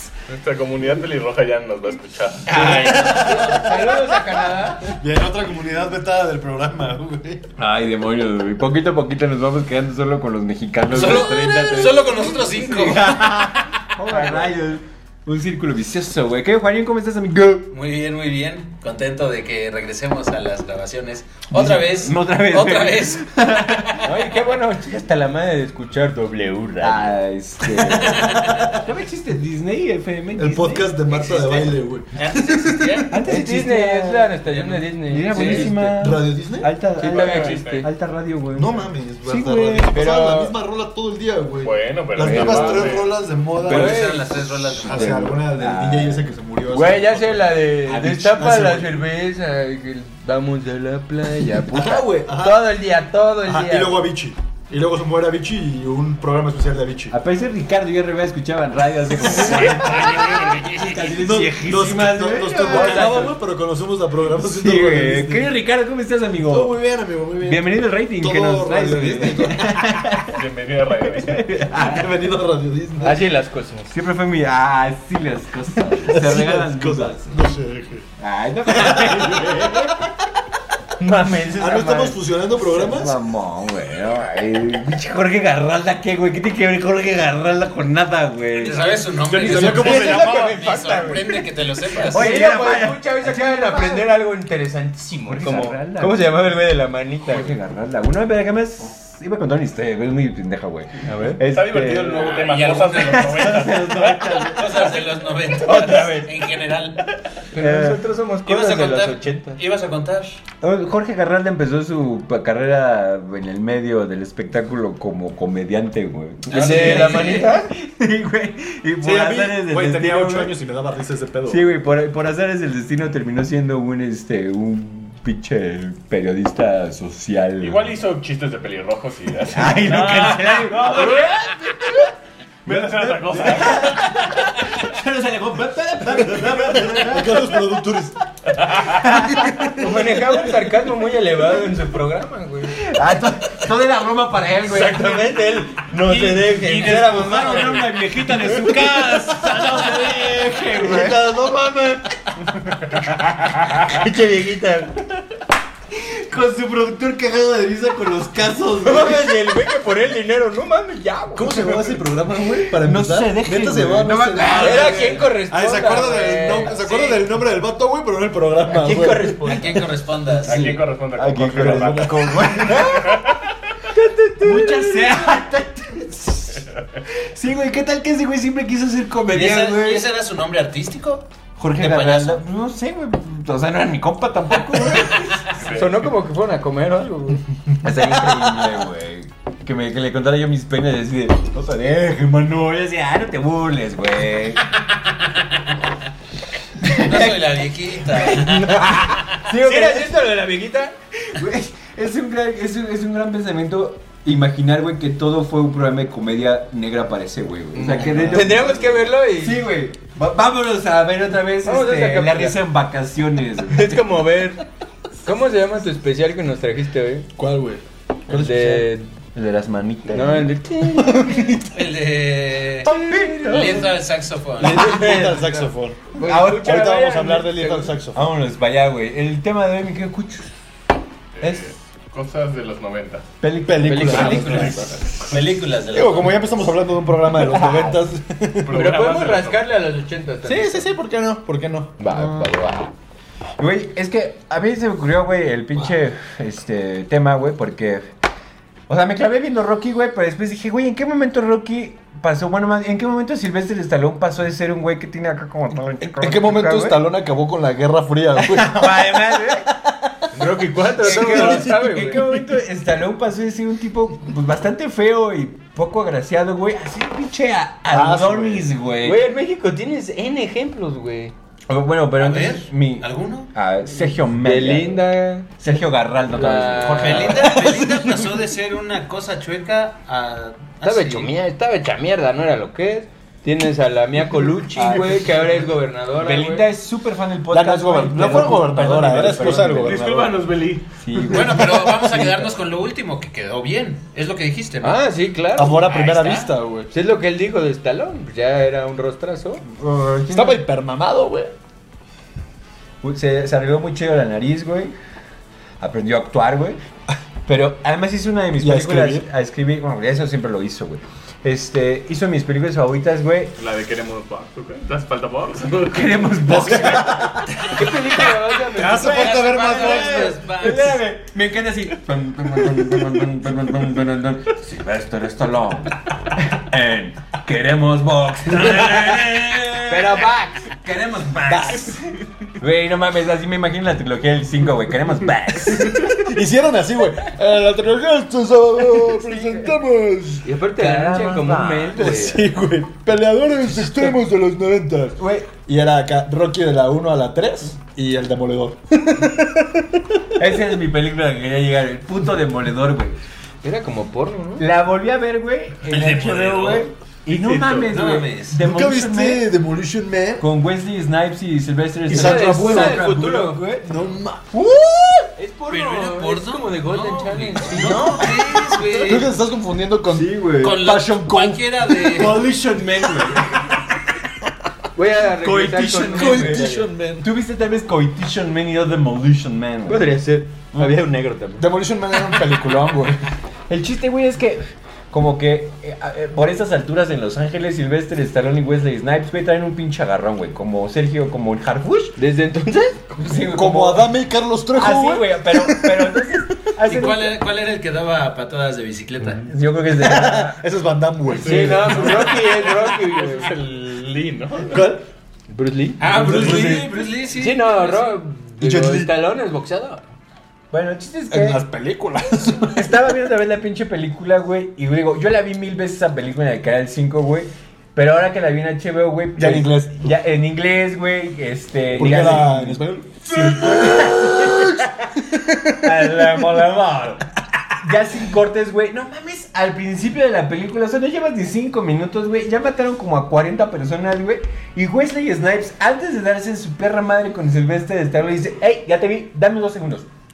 Nuestra comunidad pelirroja ya nos va a escuchar. Saludos a Canadá. Y en otra comunidad vetada del programa, güey. Ay, demonios, güey. Poquito a poquito nos vamos quedando solo con los mexicanos. Solo, güey. 30, 30. solo con nosotros cinco. Ay, rayos. Un círculo vicioso, güey. ¿Qué, Juanín? ¿Cómo estás, amigo? Muy bien, muy bien. Contento de que regresemos a las grabaciones. Otra vez. Otra vez. Otra vez. Oye, qué bueno. chica, Hasta la madre de escuchar W Radio. Ah, este. ¿Ya me existe Disney FM? El podcast de Marta de baile, güey. ¿Antes existía? Antes Es Disney, existía. es la estación de Disney. Era Sí, buenísima. ¿Radio Disney? Alta, Sí, alta, todavía existe. alta radio, güey. No mames, Sí, hasta güey. radio. Pero- Pasaba la misma rola todo el día, güey. Bueno, pero. Las no mismas mames. tres rolas de moda. Pero güey. esas eran las tres rolas. O sea, alguna del Ah. DJ ese que se murió. hace Güey, ya poco. sé la de Ah, destapa bitch, la no sé, güey. cerveza, que vamos a la playa, Ajá, puta. güey, ajá. Todo el día, todo el Ajá, día. y luego Avicii. Y luego se muere Avicii y un programa especial de Avicii. Aparece Ricardo y yo Rebago escuchaban radio hace como. Canciones Nos- nos- viejísimas, nos- güey. nos turbocanábamos, pero conocemos la programación Sí, de güey. Disney. Querido Ricardo, ¿cómo estás, amigo? Todo muy bien, amigo, muy bien. Bienvenido al rating Todo que nos traes, Radio güey. Disney. Bienvenido a Radio Disney. Bienvenido a Radio Disney. Así las cosas. Siempre fue mi. Ah, sí, las cosas. Se Así regalan las cosas. No sé, güey. Ay, no mames. Mames, Ah, ¿no estamos fusionando programas? Mamón, güey. Ay, Pinche Jorge Garralda, ¿qué, güey? ¿Qué tiene que ver Jorge Garralda con nada, güey? ¿Sabes su nombre? Yo ni sabía cómo Me se llamaba. sorprende- Me sorprende que te lo sepas. Oye, Oye, era como para- escucha, hoy se acaban de aprender algo interesantísimo. Jorge Como, Zarralda. ¿Cómo se llamaba el güey de la manita? Jorge Garralda. Una vez que más. Iba a contar una historia, güey, es muy pendeja, güey. Este, A ver. Está divertido el nuevo tema. Cosas de los 90. Cosas de los 90. Otra vez. En general. Pero Eh, nosotros somos Ibas cosas a de los contar. 80. Ibas a contar. Jorge Garralda empezó su pa- carrera en el medio del espectáculo como comediante, güey. ¿El de la manita? Sí, güey. Y por Sí, a azares mí, del güey, tenía destino, 8 güey. años y me daba risa ese pedo. Sí, güey, por, por azares del destino terminó siendo un, este, un pinche periodista social. Igual hizo chistes de pelirrojos y así. Ay, lo cancelaron. Mira, hacer otra cosa. Acá los productores. Manejaba un sarcasmo muy elevado en su programa, güey. Ah, to- todo era broma para él, güey. Exactamente, él no se deje. y era mamá, Era una viejita de su casa. No se deje, güey. No mames. Pinche viejita. Con su productor cagado de risa con los casos, No mames, y el güey que ponía el dinero. No mames, ya, güey. ¿Cómo se llamaba ese programa, güey? Para No empezar. se deje, Neta se güey. llamaba No No se me deje. acuerdo. Era quien corresponda. Ah, se acuerda, del, güey. nom- se acuerda Sí. del nombre del vato, güey, pero no el programa. ¿A quién güey. corresponde? ¿A quién correspondas? ¿A quién corresponde? Ay, qué Jorge Lozano. corazón, como- Muchas sea. Sí, güey, ¿qué tal que ese güey siempre quiso ser ¿Y comediante, ese, güey? y ese era su nombre artístico? Jorge de Garralda. payaso. No sé, güey. O sea, no era mi compa tampoco, güey. Sonó como que fueron a comer o algo, güey. Estaría increíble, güey. Que, me- que le contara yo mis penas y así de, no te dejes, mano. Yo decía, ah, no te burles, güey. No soy la viejita. ¿Sí era cierto lo de la viejita? Güey, es un gran, es un, es un gran pensamiento imaginar, güey, que todo fue un programa de comedia negra para ese güey, güey. O sea, que de- Tendríamos que verlo y. Sí, güey. Va- vámonos a ver otra vez Vamos a este, sacar la para risa en vacaciones, güey. Es como ver. ¿Cómo se llama tu especial que nos trajiste hoy? ¿Cuál, güey? ¿Cuál El de, el de las manitas. No, el de. El de. Little Saxophone. Lethal Saxophone. Bueno, escucha, Ahorita vaya, vamos a hablar de seguro. Lethal Saxophone. Vámonos, vaya, güey. El tema de hoy, mi querido Cuchos. Es. Eh, Cosas de los 90. Ah, Películas. Películas. Películas de la. Digo, como ya empezamos hablando de un programa de los noventas. Programas de los a los 80 Sí, sí, sí, ¿por qué no? ¿Por qué no? Va, va, va. Güey, es que a mí se me ocurrió, güey, el pinche este, tema, güey, porque. O sea, me clavé viendo Rocky, güey, pero después dije, güey, ¿en qué momento Rocky pasó? Bueno, más, ¿en qué momento Sylvester Stallone pasó de ser un güey que tiene acá como todo el chico, ¿En qué momento acá, güey? Stallone acabó con la Guerra Fría, güey? Además, güey, Rocky 4, ¿en qué no lo sabe, momento- ¿en güey. qué momento Stallone pasó de ser un tipo pues, bastante feo y poco agraciado, güey, a ser pinche a- Ah, sí, Adonis, güey? Güey, en México tienes N ejemplos, güey. O- Bueno, pero A entonces, ver, mi. ¿Alguno? ah, Sergio Mella. Belinda. Sergio Garraldo, La- otra vez. Jorge Linda. Belinda, Belinda pasó de ser una cosa chueca a. Estaba, así. hecho mierda, estaba hecha mierda, no era lo que es. Tienes a la Mia Colucci, güey, que ahora es gobernadora. Belinda güey. es súper fan del Ya no, podcast. es gober- güey, no fue pero- gobernadora, perdón, era esposa del perdón, gobernador. Discúlpanos, Beli. Sí, güey. Bueno, pero vamos a quedarnos con lo último, que quedó bien. Es lo que dijiste, ¿no? Ah, sí, claro. Amor a Ahí primera está. vista, güey. Pues es lo que él dijo de Stallone, pues ya era un rostrazo. Estaba hipermamado, güey. Uy, Se, se arregló muy chido la nariz, güey. Aprendió a actuar, güey. Pero además hizo una de mis ¿Y a películas escribir? a escribir. Bueno, eso siempre lo hizo, güey. Este, hizo mis películas favoritas, güey. La de queremos box, ¿ok? ¿Te hace falta box? Queremos box. ¿Qué película vas a meter? hace falta ver más Las bandas. Espérame, me encanta así. Silvestre Stallone. En Queremos Box. Pero Bax. Queremos Bax. Güey, no mames, así me imagino la trilogía del 5, güey. Queremos Bax. Hicieron así, güey. Eh, La trilogía esto es, oh, presentamos. Y aparte la Caramba. lucha comúnmente. Pues Sí, güey. Este, Peleadores extremos de los noventas. Güey, Y era acá Rocky de la 1 a la 3 y el demoledor. esa es mi película que quería llegar. El puto demoledor, güey. Era como porno, ¿no? La volví a ver, güey. En El el HBO, demoledor. güey. Y no Sí, mames, no güey. mames. ¿Nunca Demolition viste Demolition Man? Man Con Wesley Snipes y Sylvester Y Stallone. Sandra Bullock. Sandra Del futuro. güey. No mames. Es Pero era porno. Es porno. como de Golden No, Challenge. güey. No, ¿qué es, güey? Creo que te estás confundiendo con güey. Con la- Passion Cult. cualquiera de. Coalition Man, güey. Voy a regresar Coalition, con Coalition Man. Tú viste tal vez Coition Man y no Demolition Man, güey. Podría ser. Había un negro también. Demolition Man era un peliculón, güey. El chiste, güey, es que como que eh, eh, por estas alturas en Los Ángeles, Sylvester Stallone y Wesley Snipes, güey, traen un pinche agarrón, güey. Como Sergio, como el Harfush. Desde entonces, Sí, güey, Como Adame y Carlos Trejo, Así, güey. güey, pero, pero entonces... ¿Y hacen- cuál era, cuál era el que daba patadas de bicicleta? Yo creo que es de... Ese es Van Damme, güey. Sí, no, pues Rocky es Rocky, Ese güey. es el Lee, ¿no? ¿Cuál? ¿Bruce Lee? Ah, Bruce Lee, Bruce Lee, sí. Sí, no, Rock. Y Jet Li. Stallone es boxeador. Bueno, el chiste es En las que películas. estaba viendo otra vez la pinche película, güey, y digo, yo la vi mil veces esa película en el Canal 5, güey. Pero ahora que la vi en HBO, güey... Ya en pues, inglés. Ya en inglés, güey, este... Porque ya era en- en español. Al demoledor. Ya sin cortes, güey. No mames, al principio de la película, o sea, no llevas ni 5 minutos, güey. Ya mataron como a 40 personas, güey. Y Wesley Snipes, antes de darse en su perra madre con Silvestre de Stallone, dice: Hey, ya te vi, dame dos segundos.